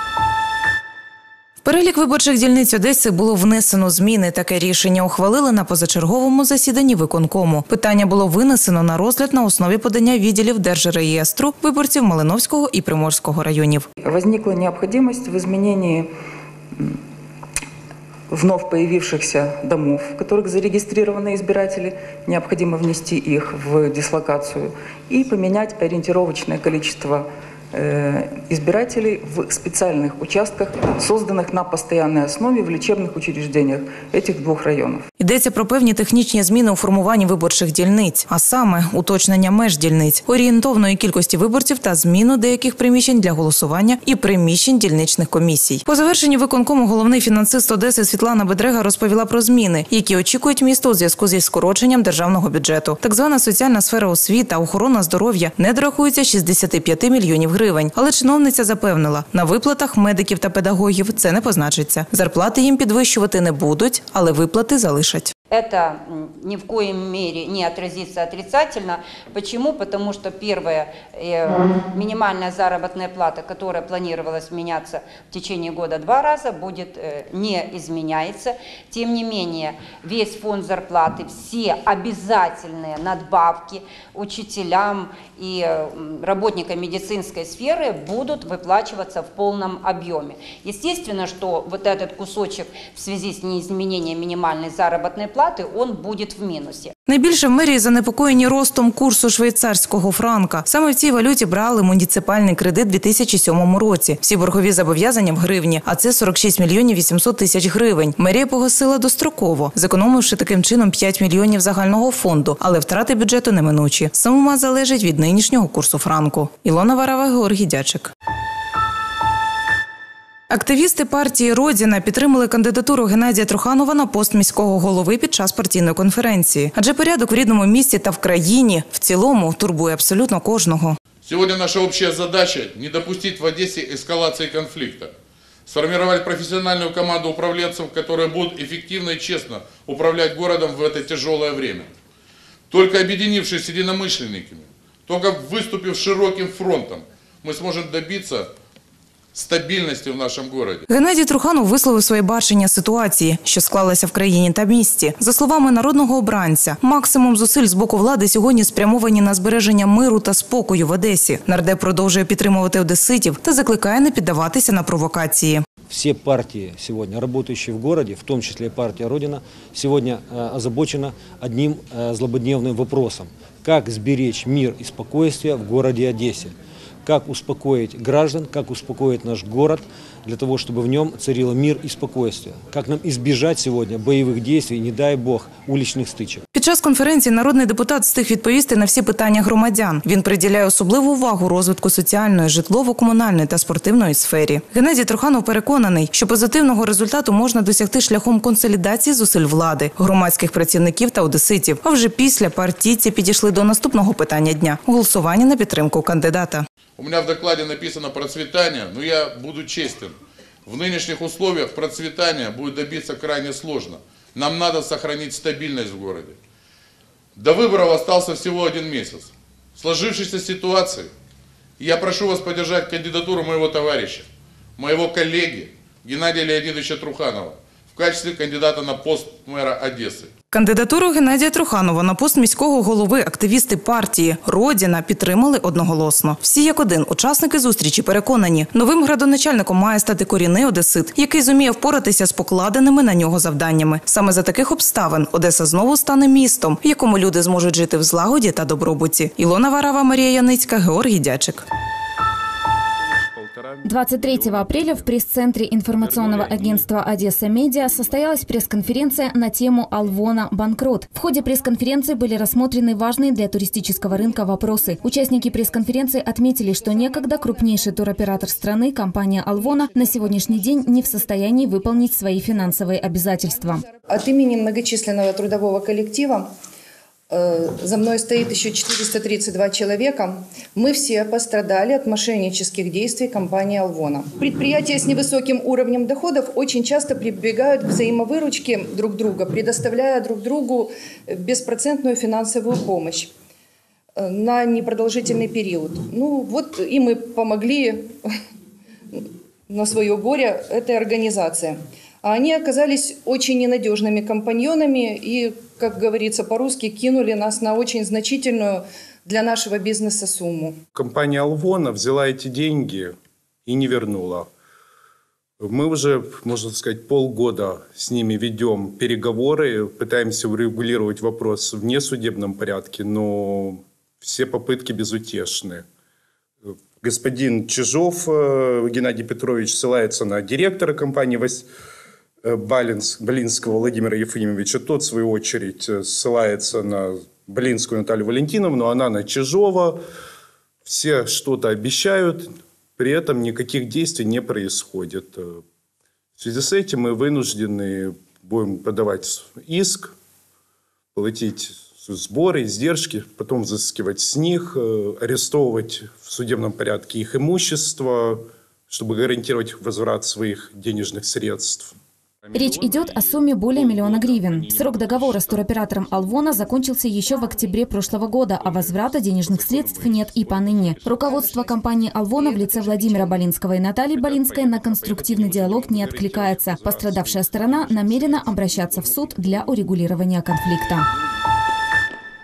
Перелік виборчих дільниць Одеси було внесено зміни. Таке рішення ухвалили на позачерговому засіданні виконкому. Питання було винесено на розгляд на основі подання відділів Держреєстру виборців Малиновського і Приморського районів. Возникла необхідність в зміненні вновь появившихся домов, в которых зарегистрированы избиратели, необходимо внести их в дислокацию и поменять ориентировочное количество избирателей Э, избирателей в специальных участках, созданных на постоянной основе в лечебных учреждениях этих двох районів. Йдеться про певні технічні зміни у формуванні виборчих дільниць, а саме уточнення меж дільниць, орієнтовної кількості виборців та зміну деяких приміщень для голосування і приміщень дільничних комісій. По завершенні виконкому головний фінансист Одеси Світлана Бедрега розповіла про зміни, які очікують місто у зв'язку зі скороченням державного бюджету. Так звана соціальна сфера освіта, охорона здоров'я не дорахується 65 мільйонів гривень гривень. Але чиновниця запевнила, на виплатах медиків та педагогів це не позначиться. Зарплати їм підвищувати не будуть, але виплати залишать. Это ни в коем мере не отразится отрицательно. Почему? Потому что первое, э, минимальная заработная плата, которая планировалась меняться в течение года два раза, будет э, не изменяется. Тем не менее, весь фонд зарплаты, все обязательные надбавки учителям и э, работникам медицинской сферы будут выплачиваться в полном объеме. Естественно, что вот этот кусочек в связи с неизменением минимальной заработной платы, он будет в минусе. Найбільше в мерії занепокоєні ростом курсу швейцарського франка. Саме в цій валюті брали муніципальний кредит у 2007 році. Всі боргові зобов'язання в гривні, а це 46 мільйонів 800 тисяч гривень. Мерія погасила достроково, зекономивши таким чином 5 мільйонів загального фонду, але втрати бюджету неминучі. Сума залежить від нинішнього курсу франку. Ілона Варава, Георгій Дячик. Активісти партії Родіна підтримали кандидатуру Геннадія Труханова на пост міського голови під час партійної конференції, адже порядок в рідному місті та в країні в цілому турбує абсолютно кожного. Сьогодні наша общая задача не допустити в Одесі ескалації конфлікту, сформувати професіональну команду управлінців, які будуть ефективно і чесно управляти городом в це тяжелое время. Тільки об'єднавшись з єдиномишленниками, тільки виступив широким фронтом, ми зможемо добитися стабільності в нашому городі. Геннадій Труханов висловив своє бачення ситуації, що склалася в країні та місті. За словами народного обранця, максимум зусиль з боку влади сьогодні спрямовані на збереження миру та спокою в Одесі. Нардеп продовжує підтримувати одеситів та закликає не піддаватися на провокації. Всі партії сьогодні работающие в городе, в тому числі партія «Родина», сьогодні е, озабочена одним е, злободневным вопросом – як сберечь мир і спокойствие в городе Одессе – как успокоить граждан, как успокоить наш город, для того, чтобы в нем царило мир и спокойствие. Как нам избежать сегодня боевых действий, не дай бог, уличных стычек. Під час конференції народний депутат встиг відповісти на всі питання громадян. Він приділяє особливу увагу розвитку соціальної, житлово-комунальної та спортивної сфері. Геннадій Труханов переконаний, що позитивного результату можна досягти шляхом консолідації зусиль влади, громадських працівників та одеситів. А вже після партійці підійшли до наступного питання дня голосування на підтримку кандидата. У меня в докладе написано процветание, но я буду честен. В нынешних условиях процветания будет добиться крайне сложно. Нам надо сохранить стабильность в городе. До выборов остался всего один месяц. В сложившейся ситуации я прошу вас поддержать кандидатуру моего товарища, моего коллеги Геннадия Леонидовича Труханова качестве кандидата на пост мэра Одессы. Кандидатуру Геннадія Труханова на пост міського голови активісти партії Родіна підтримали одноголосно. Всі як один учасники зустрічі переконані, новим градоначальником має стати корінний одесит, який зуміє впоратися з покладеними на нього завданнями. Саме за таких обставин Одеса знову стане містом, в якому люди зможуть жити в злагоді та добробуті. Ілона Варава, Марія Яницька, Георгій Дячик. 23 апреля в пресс-центре информационного агентства «Одесса Медиа» состоялась пресс-конференция на тему «Алвона. Банкрот». В ходе пресс-конференции были рассмотрены важные для туристического рынка вопросы. Участники пресс-конференции отметили, что некогда крупнейший туроператор страны, компания «Алвона», на сегодняшний день не в состоянии выполнить свои финансовые обязательства. От имени многочисленного трудового коллектива за мной стоит еще 432 человека. Мы все пострадали от мошеннических действий компании «Алвона». Предприятия с невысоким уровнем доходов очень часто прибегают к взаимовыручке друг друга, предоставляя друг другу беспроцентную финансовую помощь э, на непродолжительный период. Ну вот и мы помогли на свое горе этой организации. А они оказались очень ненадежными компаньонами и, как говорится по-русски, кинули нас на очень значительную для нашего бизнеса сумму. Компания «Алвона» взяла эти деньги и не вернула. Мы уже, можно сказать, полгода с ними ведем переговоры, пытаемся урегулировать вопрос в несудебном порядке, но все попытки безутешны. Господин Чижов э, Геннадий Петрович ссылается на директора компании «Вась- э, Балинс- Балинского Владимира Ефимовича. Тот, в свою очередь, э, ссылается на Балинскую Наталью Валентиновну, она на Чижова. Все что-то обещают, при этом никаких действий не происходит. Э, В связи с этим мы вынуждены будем подавать иск, платить сборы, издержки, потом взыскивать с них, э, арестовывать в судебном порядке их имущество, чтобы гарантировать возврат своих денежных средств. Речь идет о сумме более миллиона гривен. Срок договора с туроператором «Алвона» закончился еще в октябре прошлого года, а возврата денежных средств нет и поныне. Руководство компании «Алвона» в лице Владимира Болинского и Натальи Болинской на конструктивный диалог не откликается. Пострадавшая сторона намерена обращаться в суд для урегулирования конфликта.